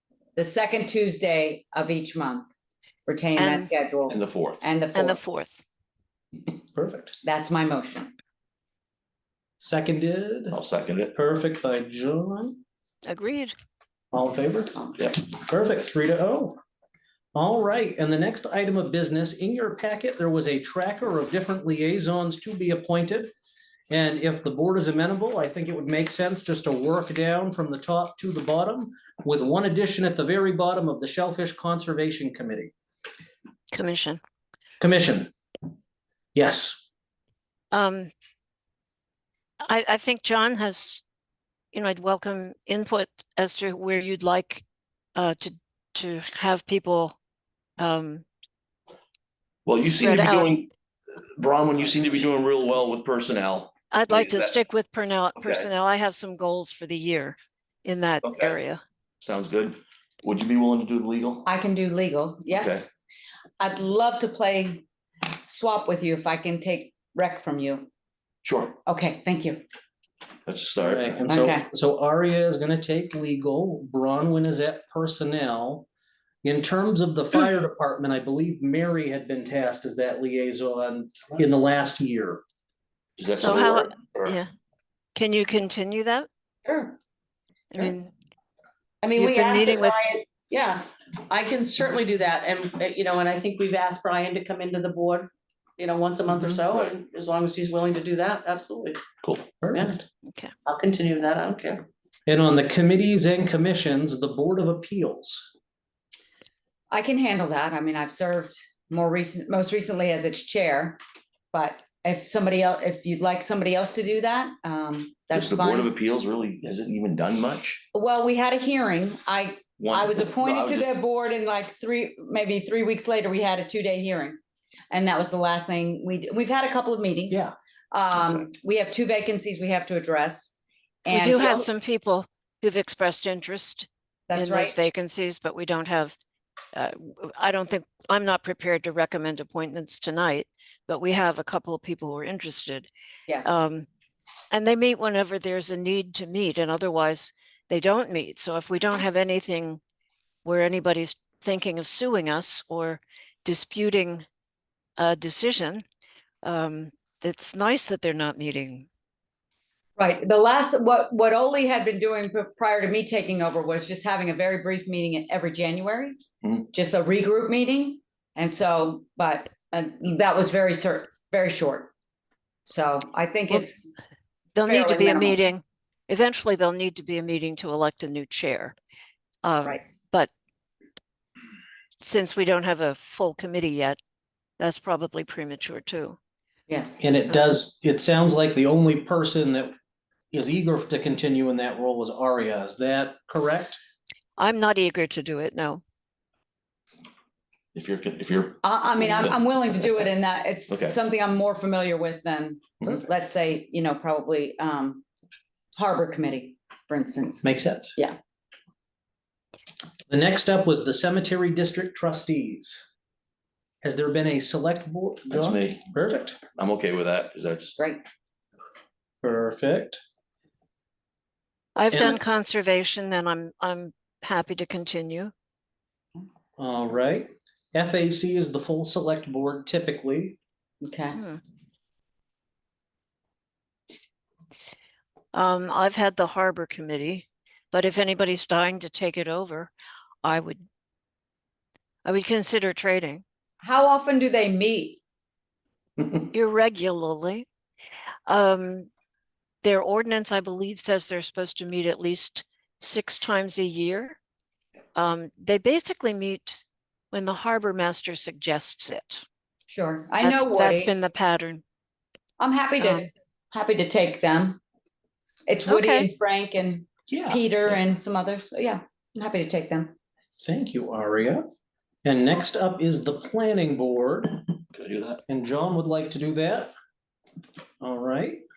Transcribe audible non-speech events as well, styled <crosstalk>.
The second Tuesday of each month, retain that And- schedule And the fourth. and the And the fourth, fourth. Perfect. that's my motion. Seconded. I'll second it. Perfect by John. Agreed. All in favor? Okay. Yep. Perfect, three to oh. All right, and the next item of business, in your packet, there was a tracker of different liaisons to be appointed. And if the board is amenable, I think it would make sense just to work down from the top to the bottom with one addition at the very bottom of the Shellfish Conservation Committee, Commission. Commission. Yes, Um, I, I think John has, you know, I'd welcome input as to where you'd like uh, to, to have people. um, Well, you seem Spread to be out. doing, Bronwyn, you seem to be doing real well with personnel. I'd Yeah, like to that- stick with personnel, Okay. personnel. I have some goals for the year in that Okay. area. Sounds good. Would you be willing to do the legal? I can do legal, Okay. yes. I'd love to play swap with you if I can take rec from you. Sure, Okay, thank you. let's all start. right, and so, Okay. so Aria is gonna take legal, Bronwyn is at personnel. In terms of the fire department, I believe Mary had been tasked as that liaison in the last year. Is that So still how- work? Or- Yeah. Can you continue that? Sure. I Sure. mean, I mean, You've we been asked meeting that with- Brian, yeah, I can certainly do that. And, uh, you know, and I think we've asked Brian to come into the board, you know, once a month or Mhm. so, Right. and as long as he's willing to do that, absolutely. Cool. Perfect. I'll continue that. I don't care. And on the committees and commissions, the Board of Appeals. I can handle that. I mean, I've served more recent, most recently as its chair. But if somebody else, if you'd like somebody else to do that, um, Does that's the Board of fine. Appeals really hasn't even done much? Well, we had a hearing. I, I One- was appointed to just- the board and like three, maybe three weeks later, we had a two-day hearing. And that was the last thing we, d- we've had a couple of meetings. Yeah. Um, we have two vacancies we have to address. we and do we have al- some people who've expressed interest. That's in those right. vacancies, but we don't have, uh, w- I don't think, I'm not prepared to recommend appointments tonight, but we have a couple of people who are interested. Yes. Um, And they meet whenever there's a need to meet and otherwise they don't meet. So if we don't have anything where anybody's thinking of suing us or disputing a decision, um, it's nice that they're not meeting. Right, the last, what, what Ole had been doing p- prior to me taking over was just having a very brief meeting in every January. Mhm. Just a regroup meeting, and so, but, uh that was very cer, very short. So I think Well, it's, There'll need to Fairly be a minimal. meeting. Eventually, there'll need to be a meeting to elect a new chair. Um, right, since we don't have a full committee yet, that's probably premature too. yes, And it does, it sounds like the only person that is eager to continue in that role is Aria. Is that correct? I'm not eager to do it, no. If you're, if you're, I, I mean, I'm, I'm willing to do it in that, it's Okay. something I'm more familiar with than, Perfect. let's say, you know, probably, um. Harbor Committee, for instance, Makes sense. Yeah. The next up was the Cemetery District Trustees. Has there been a select board? that's John? me. Perfect. I'm okay with that, because that's, <laughs> right, Perfect. I've Yeah. done conservation and I'm, I'm happy to continue. All right. FAC is the full select board typically. okay. Hmm. Um, I've had the harbor committee, but if anybody's dying to take it over, I would, I would consider trading How often do they meet? irregularly. Um, their ordinance, I believe, says they're supposed to meet at least six times a year. Um, they basically meet when the harbor master suggests it. Sure, I know That's- Woody. That's been the pattern. I'm happy to, Um, happy to take them. It's Woody Okay. and Frank and Yeah. Peter and some others. So yeah, I'm happy to take them. Thank you, Aria. And next up is the planning board, can I do that? and John would like to do that. All right,